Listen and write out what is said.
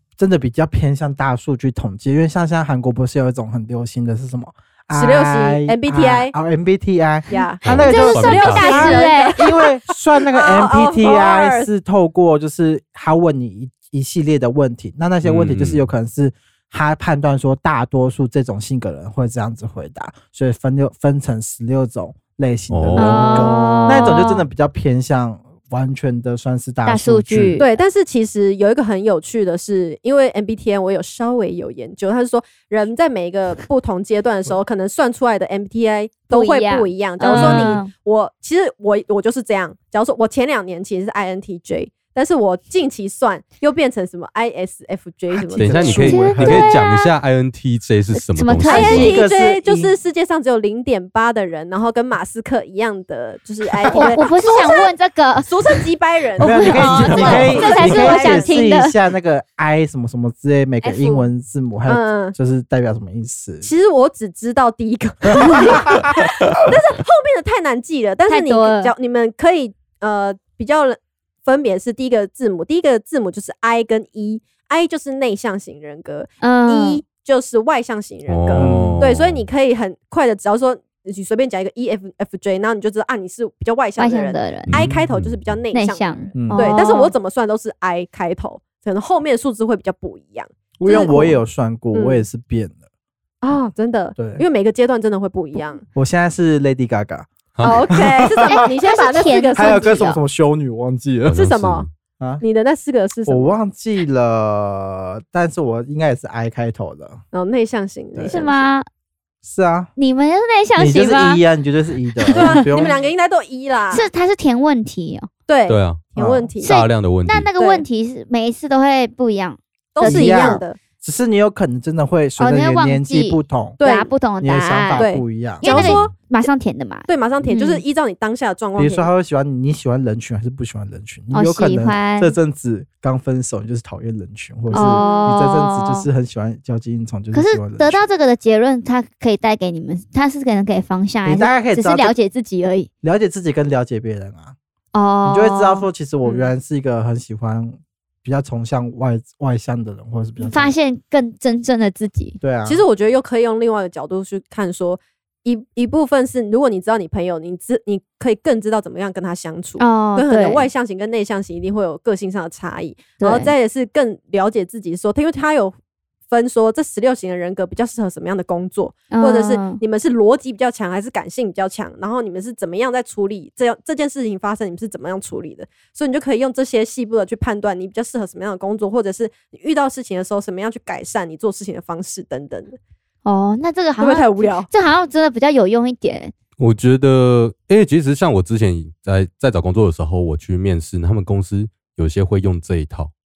真的比较偏向大数据统计，因为像现在韩国不是有一种很流行的是什么16型 I- MBTI 哦 MBTI，呀、它那个这就是算算命命大师哎， 因为算那个哦哦 MBTI course 是透过就是他问你一一系列的问题，那那些问题就是嗯有可能是他判断说大多数这种性格人会这样子回答，所以分六分成十六种类型的人格，哦那一种就真的比较偏向完全的算是大大数数据对，但是其实有一个很有趣的是，因为 MBTI 我有稍微有研究，它是说人在每一 个不同阶段的时候，可能算出来的 MBTI 都不会一样不一样。假如说你，嗯我其实我我就是这样。假如说我前两年其实是 INTJ，但是我近期算又变成什么 ISFJ 啊什么的。等一下，你可以，天哪你可啊以讲一下 INTJ 是什么什么东西特质一个是 INTJ 就是一世界上只有零点八的人，然后跟马斯克一样哎的，就是 我我 INTJ，不是想问这个，俗称几百人。没有，你可以，哦你可以，这才是你可以我想听的解释一下那个 I 什么什么之类，每个 F 英文字母还有嗯，就是代表什么意思？其实我只知道第一个， 但是后面的太难记了。但是太你多了只你们可以呃比较分别是第一个字母，第一个字母就是 I 跟 E，I 就是内向型人格、嗯 e，就是外向型人格。哦对，所以你可以很快的，只要说你随便讲一个 E F F J，然后你就知道啊你是比较外向外的向人。的人， I 开头就是比较内内向的向人，，嗯对。哦但是我怎么算都是 I 开头，可能后面的数字会比较不一样因为我也有算过，嗯我也是变了。啊，哦真的。对因为每个阶段真的会不一样。我现在是 Lady Gaga，哦啊 OK，是什么？哎你先把那四 个还还有升级个什么什哦。么修女，我忘记好 了像是什么啊，你的那四个是什我么？忘记了，但是我应该也是 I 开头的。哦，内向型，内对向是型？吗？是啊，你们就是内向你就型是吗 E？啊，你绝对是 E 的，对啊，不你用们两个应该都一啦。是，它是填问题哦。对，对啊，有问题，所以大量的问题嗯那。那个对问题是每一次都会不一样，都是一样的。只是你有可能真的会随哦着你你会的忘年纪记不同，对啊答不同你的的答想法案，对不一样。因假为如那说个马上填的嘛。对，马上填，就是嗯依照你当下的状况比填。如说，他会喜欢你，你喜欢人群还是不喜欢人群？你哦有可喜欢哦能这阵子刚分手，你就是讨厌人群，或者是你这阵子就是很喜欢交际应酬，就可是是喜欢人群。得到这个的结论，它可以带给你们，它是可能给方向，还你大是概可以只知是道了这解自己而已？了解自己跟了解别人啊，哦，你就会知道说，其实我嗯原来是一个很喜欢比较崇尚外外向的人，或者是比较发现更真正的自己。对啊。其实我觉得又可以用另外一个角度去看说。一一部分是，如果你知道你朋友，你知你可以更知道怎么样跟他相处，哦，跟很多对外向型跟内向型一定会有个性上的差异。对然后再也是更了解自己说，他因为他有分说这十六型的人格比较适合什么样的工作，或者是嗯你们是逻辑比较强还是感性比较强，然后你们是怎么样在处理这样这件事情发生，你们是怎么样处理的，所以你就可以用这些细部的去判断你比较适合什么样的工作，或者是你遇到事情的时候什么样去改善你做事情的方式等等的，哦，那这个会好不会太像无聊？这好像真的比较有用一点我觉得，因为其实像我之前在在找工作的时候，我去面试，他们公司有些会用这一套。